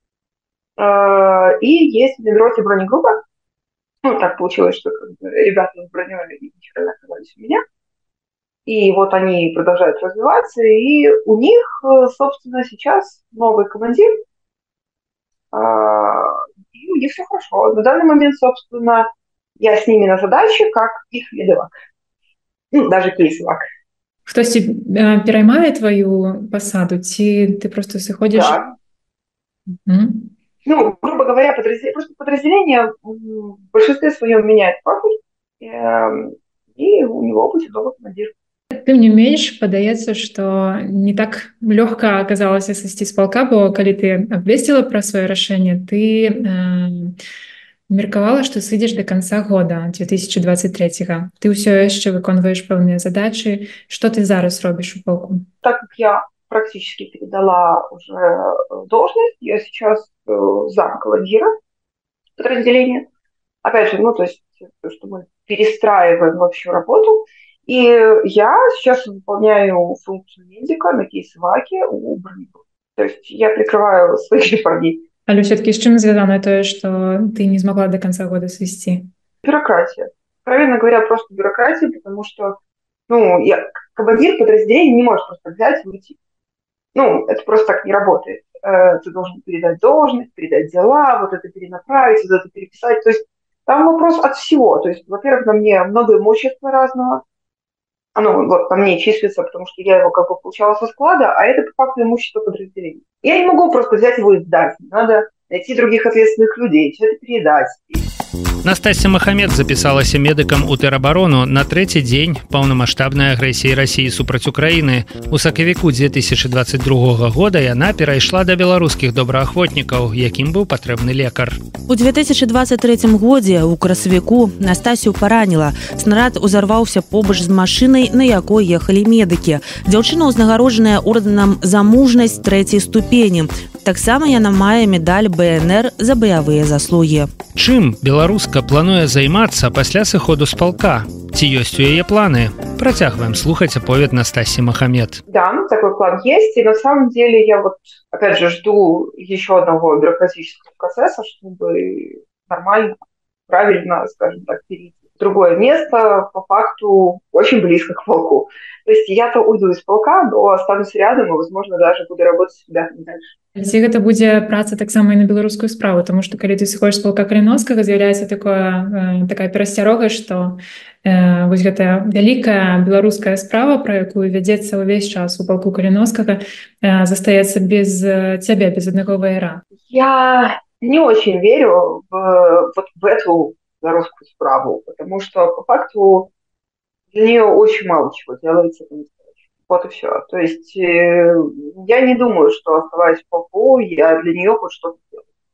А, и есть в Медроте бронегруппа. Ну, так получилось, что как бы, ребята с броней ничего оказались у меня. И вот они продолжают развиваться, и у них, э, собственно, сейчас новый командир, а, и у них все хорошо. На данный момент, собственно, я с ними на задаче, как их лидовак. Ну, даже кейсовак. Хтось э, пераймае твою посаду, ці ты просто сыходишь? Да. Mm. Ну, грубо говоря, подразделение, просто подразделение в большинстве своем меняет профиль, и у него будет новый командир. тым не менш падаецца что не так лёгка аказалася сысці з палка бо калі ты абвесціла пра сваё рашэнне ты э, меркавала что сыдзеш до конца года 2023 ты ўсё яшчэ выконваешь пэўныя задачи. Что ты зараз робіш у полку? Так как я практически передала уже э, должность я сейчас зам командира подразделения опять же ну то есть что мы перестраиваем вообще работу и И я сейчас выполняю функцию медика на кейсваке у броневых. То есть я прикрываю своих парней. Але все-таки с чем связано то, что ты не смогла до конца года свести? Бюрократия. Правильно говоря, просто бюрократия, потому что ну, я, командир подразделения не может просто взять и уйти. Ну, это просто так не работает. Э, ты должен передать должность, передать дела, вот это перенаправить, вот это переписать. То есть там вопрос от всего. То есть, во-первых, на мне много имущества разного, оно вот по мне числится, потому что я его как бы получала со склада, а это по факту имущество подразделения. Я не могу просто взять его и сдать. Надо найти других ответственных людей, все это передать. Настасья Махамед запісалася медыкам у тэрабарону на трэці дзень паўнамасштабнай агрэсіі рассіі супраць Украіны. У сакавіку 2022 года яна перайшла да беларускіх добраахвотнікаў, якім быў патрэбны лекар. У 2023 годзе у красавіку Настасію параніла. Снарад узарваўся побач з машынай, на якой ехалі медыкі. Дзяўчына ўзнагароджаная ордэнам за мужнасць трэцяй ступені. Таксама яна мае медаль БНР за баявыя заслугі. Чым беларуска плануе займацца пасля сыходу з палка? Ці ёсць у яе планы? Процягваем слухаць аповед Настасьи Махамед. Да, такой план есть. И на самом деле я вот, опять же, жду еще одного бюрократического процесса, чтобы нормально, правильно, скажем так, перейти другое место, по факту очень близко к полку. То есть я-то уйду из полка, но останусь рядом и, возможно, даже буду работать с ребятами дальше. Ці гэта будзе праца таксама і на беларускую справу тому что калі ты сыходишь з палка каліноскага з'яўляецца такое э, такая перасцярога что э, вось гэтая вялікая беларуская справа про якую вядзецца ўвесь час у палку каліноскага э, застаецца без э, цябе без аднаго вайра я не очень верю в, вот в эту белорусскую справу потому что по факту для нее очень мало чего делается вот и все. То есть э, я не думаю, что оставаясь в полку, я для нее хоть что-то делаю.